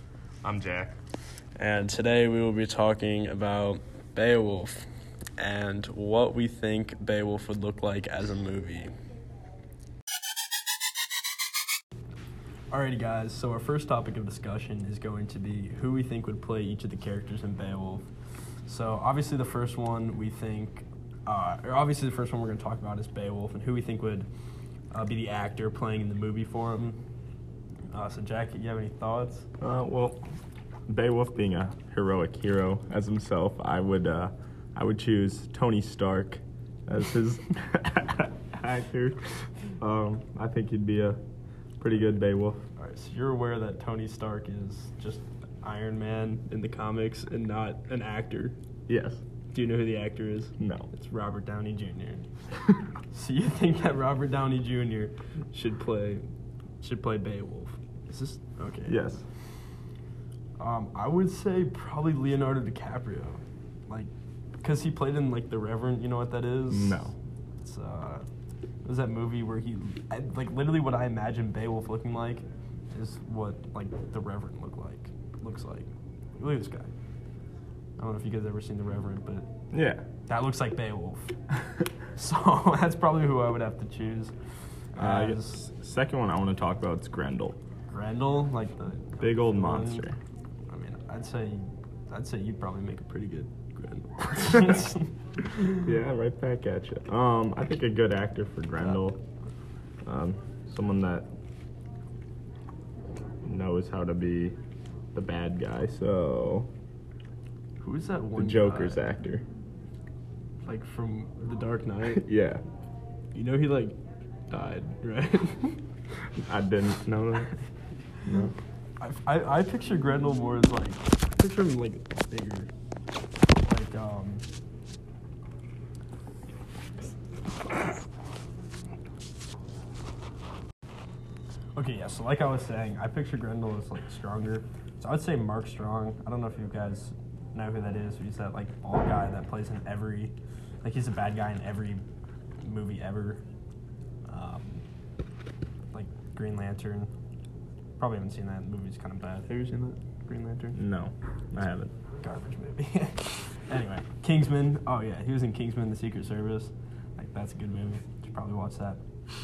I'm Jack. and today we will be talking about Beowulf and what we think Beowulf would look like as a movie. Alrighty, guys, so our first topic of discussion is going to be who we think would play each of the characters in Beowulf. So, obviously, the first one we think, uh, or obviously, the first one we're going to talk about is Beowulf and who we think would uh, be the actor playing in the movie for him. Uh, so, Jack, you have any thoughts? Uh, well, Beowulf being a heroic hero as himself, I would uh, I would choose Tony Stark as his actor. Um, I think he'd be a pretty good Beowulf. All right, so you're aware that Tony Stark is just Iron Man in the comics and not an actor. Yes. Do you know who the actor is? No. It's Robert Downey Jr. so you think that Robert Downey Jr. should play should play Beowulf? Is this okay? yes. Um, I would say probably Leonardo DiCaprio, like, cause he played in like The Reverend. You know what that is? No. It's uh, it was that movie where he, I, like, literally what I imagine Beowulf looking like, is what like The Reverend looked like, looks like. Look at this guy. I don't know if you guys ever seen The Reverend, but Yeah. that looks like Beowulf. so that's probably who I would have to choose. Uh, I as guess second one I want to talk about is Grendel. Grendel, like the Big old villain. monster. I mean, I'd say, I'd say you'd probably make a pretty good Grendel. yeah, right back at you. Um, I think a good actor for Grendel, um, someone that knows how to be the bad guy. So Who's that the one? Joker's guy, actor. Like from The Dark Knight. yeah, you know he like died, right? I didn't know that. No. I, I, I picture Grendel more as like I picture him like bigger, like um. Okay, yeah. So like I was saying, I picture Grendel as like stronger. So I'd say Mark Strong. I don't know if you guys know who that is. He's that like bald guy that plays in every, like he's a bad guy in every movie ever. Um, like Green Lantern. Probably haven't seen that. The movie's kind of bad. Have you seen that Green Lantern? No, I haven't. Garbage movie. anyway, Kingsman. Oh yeah, he was in Kingsman: The Secret Service. Like that's a good movie. Should probably watch that.